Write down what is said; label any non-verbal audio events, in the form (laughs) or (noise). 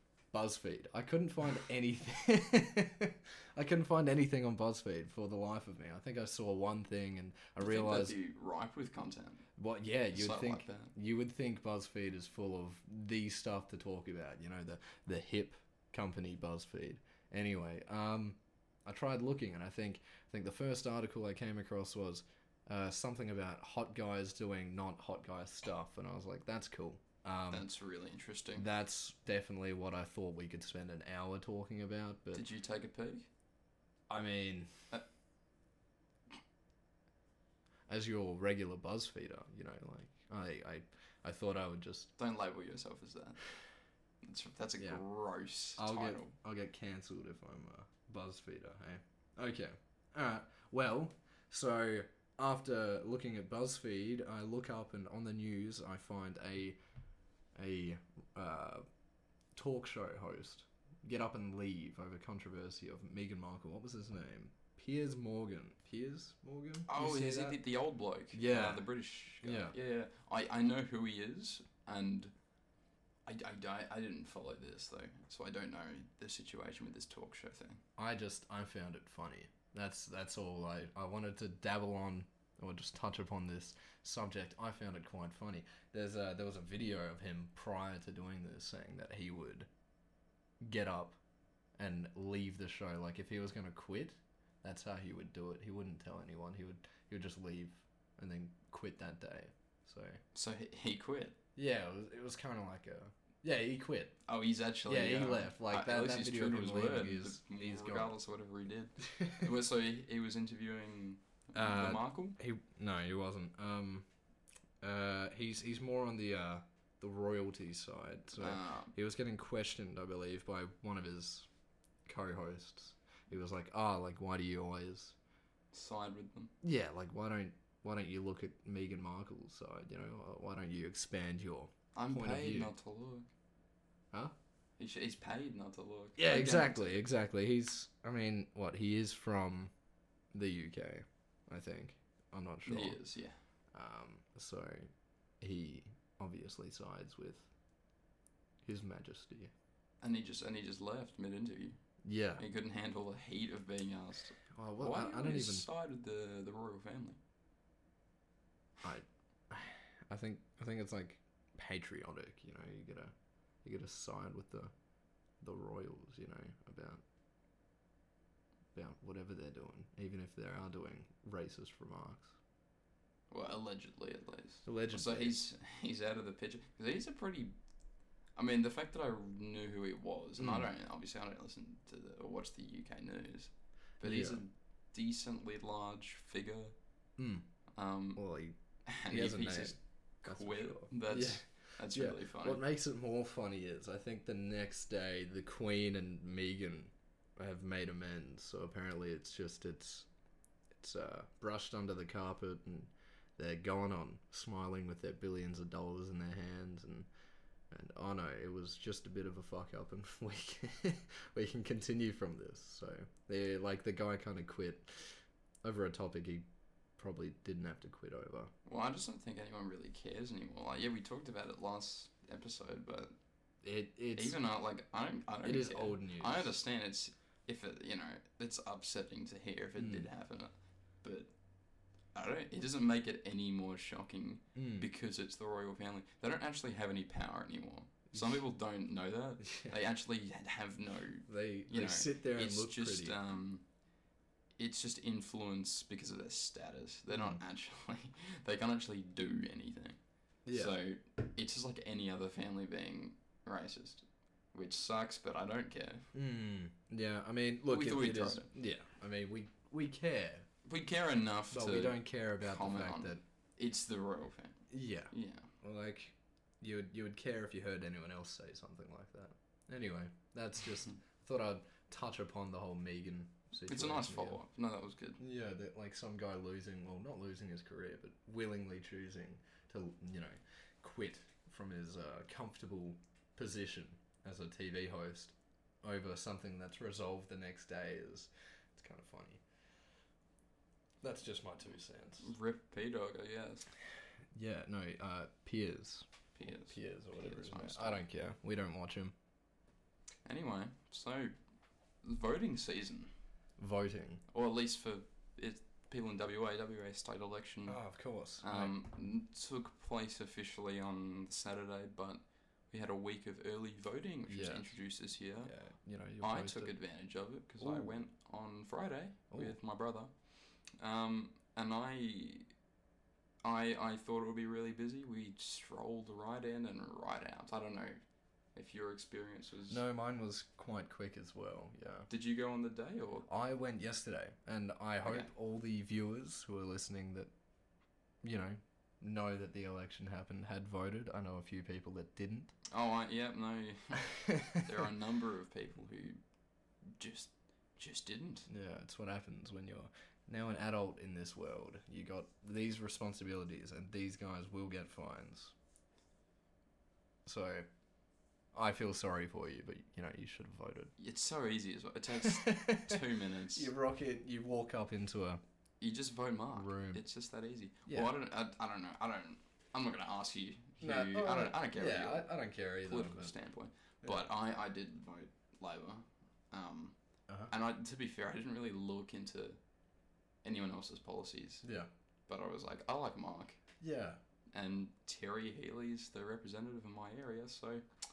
BuzzFeed. I couldn't (laughs) find anything. (laughs) I couldn't find anything on BuzzFeed for the life of me. I think I saw one thing and I You'd realized think they'd be ripe with content. what yeah, you'd Something think like that. you would think BuzzFeed is full of the stuff to talk about, you know, the the hip company BuzzFeed. Anyway, um, I tried looking, and I think I think the first article I came across was uh, something about hot guys doing not hot guy stuff, and I was like, that's cool. Um, That's really interesting. that's definitely what I thought we could spend an hour talking about, but Did you take a peek? I mean, Uh, as your regular BuzzFeeder, you know, like I, I, I thought I would just Don't label yourself as that. That's, that's a Yeah. gross I'll title. get I'll get cancelled if I'm a BuzzFeeder. Hey, okay, all right. Well, so after looking at BuzzFeed, I look up and on the news I find a a uh, talk show host get up and leave over controversy of Meghan Markle. What was his name? Piers Morgan. Piers Morgan. You Oh, see is he that? the, the old bloke? Uh, Yeah. the British guy. Yeah. Yeah. yeah. I, I know who he is, and I, I, di- I didn't follow this, though, so I don't know the situation with this talk show thing. I just I found it funny. That's that's all I I wanted to dabble on or just touch upon this subject. I found it quite funny. There's a there was a video of him prior to doing this saying that he would get up and leave the show. Like if he was gonna quit, that's how he would do it. He wouldn't tell anyone. He would he would just leave and then quit that day. So So he, he quit. yeah, it was it was kind of like a yeah he quit. (laughs) Oh, he's actually Yeah, he uh, left. Like, uh, that- at least that he's video true of him to his leaving word. is- but he's gone. regardless of whatever he did. Well, so he, he was interviewing Uh, Markle. He no, he wasn't. Um, uh, he's he's more on the uh the royalty side. So Uh, he was getting questioned, I believe, by one of his co-hosts. He was like, "Ah, like why do you always? side with them. Yeah, like why don't why don't you look at Meghan Markle's side? You know, why don't you expand your? I'm Point of view. paid not to look. Huh? He sh- he's paid not to look. Yeah, Again, exactly, exactly. He's I mean, what he is from the UK, I think. I'm not sure. He is, yeah. Um, so he obviously sides with His Majesty. And he just and he just left mid interview. Yeah. He couldn't handle the heat of being asked. Oh, well, Why I, do you I don't always even. side with the the royal family? I think I think it's like patriotic. You know, you gotta you gotta side with the the royals. You know about about whatever they're doing, even if they are doing racist remarks. Well, allegedly, at least. Allegedly. So he's he's out of the picture 'Cause he's a pretty. I mean, the fact that I knew who he was, and I Mm. don't obviously I don't listen to the, or watch the UK news, but he's Yeah. a decently large figure. Mm. Um, Well, he, (laughs) and he if has a name. he's just That's for quit, sure. that's Yeah. that's Yeah. really funny. What makes it more funny is I think the next day the Queen and Megan have made amends. So apparently it's just it's it's uh, brushed under the carpet and they're going on smiling with their billions of dollars in their hands and and oh no, it was just a bit of a fuck up and (laughs) we can, we can continue from this. So they like the guy kind of quit over a topic he probably didn't have to quit over. Well, I just don't think anyone really cares anymore. Like, yeah, we talked about it last episode, but It it's even uh, like I don't, I don't. it is care. old news. I understand it's if it, you know it's upsetting to hear if it Mm. did happen, but I don't. It doesn't make it any more shocking Mm. because it's the royal family. They don't actually have any power anymore. Some people don't know that. They actually have no. they you they know, sit there and It's look just pretty. um, it's just influence because of their status. They're Hmm. not actually. (laughs) They can't actually do anything. yeah, So it's just like any other family being racist, which sucks. But I don't care. mm. yeah. I mean, look, We it, thought we it is- tried Yeah, I mean, we we care, We care enough but to. we don't care about the comment fact on- that It's the royal family. yeah, Yeah. like you would you would care if you heard anyone else say something like that. Anyway, that's just thought I'd touch upon the whole Megan situation. Hmm. It's a nice again. follow up. No, that was good. Yeah, that like some guy losing, well, not losing his career, but willingly choosing to, you know, quit from his uh, comfortable position as a TV host over something that's resolved the next day is it's kind of funny. That's just my two cents. Rip P Dog, I guess. Yeah, no, uh, Piers, Piers. Piers or whatever. Piers, his I'm name- sorry. I don't care. We don't watch him. Anyway, so voting season, Voting. or at least for it, people in WA, WA state election, Ah, of course. Mm. um, n- took place officially on Saturday, but we had a week of early voting, which Yeah. was introduced this year. yeah, you know, you I took advantage of it because I Ooh. went on Friday Ooh. with my brother, um, and I, I, I thought it would be really busy. We strolled right in and right out. I don't know if your experience was. No, mine was quite quick as well. Yeah. Did you go on the day or? I went yesterday, and I hope Okay. all the viewers who are listening that, you know, know that the election happened had voted. I know a few people that didn't. Oh, I, yeah, (laughs) no. there are a number of people who just, just didn't. Yeah, it's what happens when you're now an adult in this world. You got these responsibilities, and these guys will get fines. So, I feel sorry for you, but you know you should have voted. It's so easy as well. (laughs) It takes two minutes. you rocket. You walk up into a You just vote Mark. room. It's just that easy. Yeah. Well, I don't. I, I don't know. I don't. I'm not gonna ask you. Who, No, oh, I don't. I don't care. yeah, about your I, I don't care either. political but- standpoint, yeah. but I, I did vote Labour, um, Uh-huh. and I to be fair, I didn't really look into anyone else's policies, Yeah. but I was like, I like Mark Yeah. and Terry Healy's the representative in my area, so.